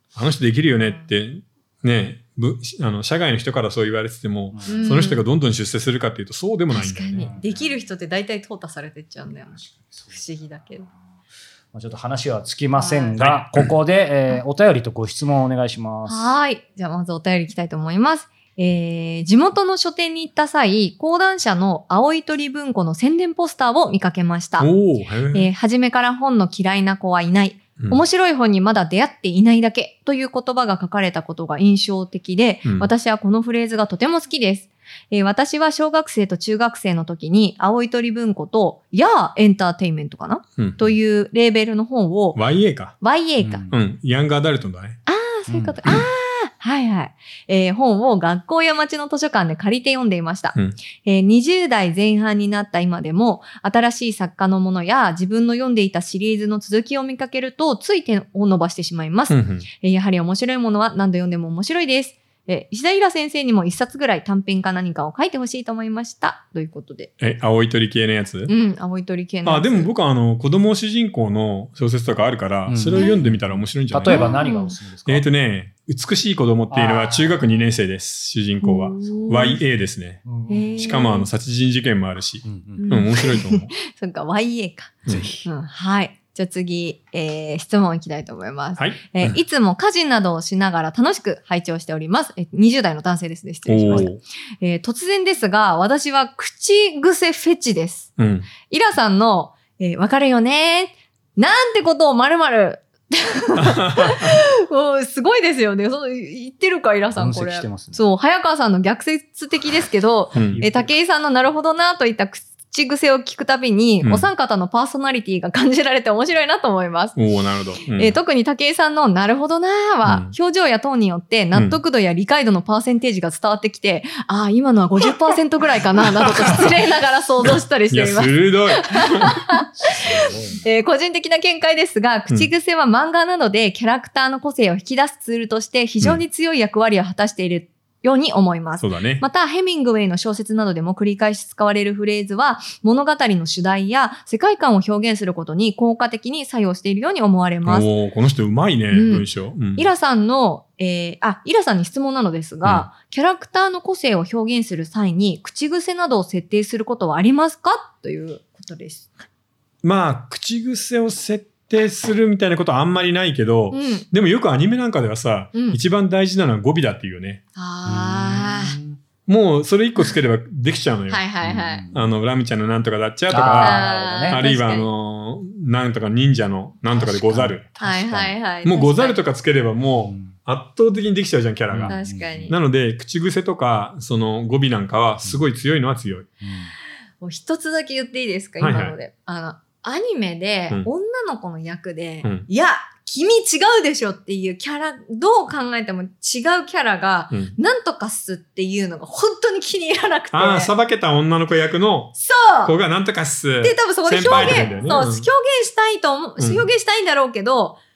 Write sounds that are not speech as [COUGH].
あの人できるよねって、ね、ぶあの社外の人からそう言われてても、う。うんその人がどんどん出世するかっていうとそうでもないん確だかよね。に。できる人って大体淘汰されてっちゃうんだよね。不思議だけど。まあちょっと話はつきませんが、ここで、えーお便りとご質問をお願いします。はい。じゃあまずお便りいきたいと思います。えー、地元の書店に行った際、講談社の青い鳥文庫の宣伝ポスターを見かけました。おお、へえー、初めから本の嫌いな子はいない。うん面白い本にまだ出会っていないだけという言葉が書かれたことが印象的で、うん私はこのフレーズがとても好きです。えー私は小学生と中学生の時に、青い鳥文庫と、ヤーエンターテインメントかなうんというレーベルの本を、 YA か。 YA か。うんうん。ヤングアダルトだね。ああ、そういうこと。ああ、はいはい。えー本を学校や町の図書館で借りて読んでいました、うんえー20代前半になった今でも、新しい作家のものや自分の読んでいたシリーズの続きを見かけると、つい手を伸ばしてしまいます。うんうんえーやはり面白いものは何度読んでも面白いです。えー石田イラ先生にも一冊ぐらい短編か何かを書いてほしいと思いました。ということで。え、青い鳥系のやつうん、青い鳥系のやあ、つ。でも僕はあの、子供主人公の小説とかあるから、うんそれを読んでみたら面白いんじゃない例えば何がおすすめですかえっ、とね、美しい子供っていうのは中学2年生です、主人公は。おー YA ですね。うんへーしかもあの、殺人事件もあるしう。んうん、面白いと思う。そっか、YA か。うんぜひ。うん、はい。じゃあ次、えー質問いきたいと思います。はい。えーいつも家事などをしながら楽しく拝聴しております。えー20代の男性ですね。失お礼しました。ーえー突然ですが、私は口癖フェチです。うん。イラさんの、えーわかるよねなんてことをまるま [LAUGHS] る。うんすごいですよね。その言ってるか、イラさん、分こ析れ。してますね。そう、早川さんの逆説的ですけど、うんえー、武井さんのなるほどなといった口癖を聞くたびに、うんお三方のパーソナリティが感じられて面白いなと思います。おおなるほど。うんえー特に武井さんの「なるほどな」うんは、表情やトーンによって納得度や理解度のパーセンテージが伝わってきて、ああ今のは50%ぐらい [LAUGHS] かななどと失礼ながら想像したりしいや、ています。鋭い。えー個人的な見解ですが、口癖は漫画などでキャラクターの個性を引き出すツールとして非常に強い役割を果たしているように思います。そうだね。また、ヘミングウェイの小説などでも繰り返し使われるフレーズは、物語の主題や世界観を表現することに効果的に作用しているように思われます。おおこの人うまいね、うん文章。うんイラさんの、えーあ、イラさんに質問なのですが、キャラクターの個性を表現する際に、口癖などを設定することはありますかということです。まあ、口癖を設定するみたいなことはあんまりないけど、うん。でもよくアニメなんかではさ、うん一番大事なのは語尾だっていうよね。あもうそれ一個つければできちゃうのー。よ。はいはいはい。あの、ラミちゃんのなんとかだっちゃとか、あーあーーるいはあ確かにの、なんとか忍者のなんとかでござる。はいはいはい。もうござる確とかつければもう圧倒的にできちゃうじゃん、キャラかが。に確かに。なので、口癖とか、その語尾なんかはすごい強いのは強い。もう一つだけ言っていいですか、はいはい今ので。あの、アニメで、うん女の子の役で、うんいや、君違うでしょっていうキャラ、どう考えても違うキャラが、うんなんとかすっていうのが本当に気に入らなくて。ああ、さばけた女の子役のそう子がなんとかっす。で、多分そこで先輩と表か現、だよねそう、うん表現したいと思う、うん表現したいんだろうけど、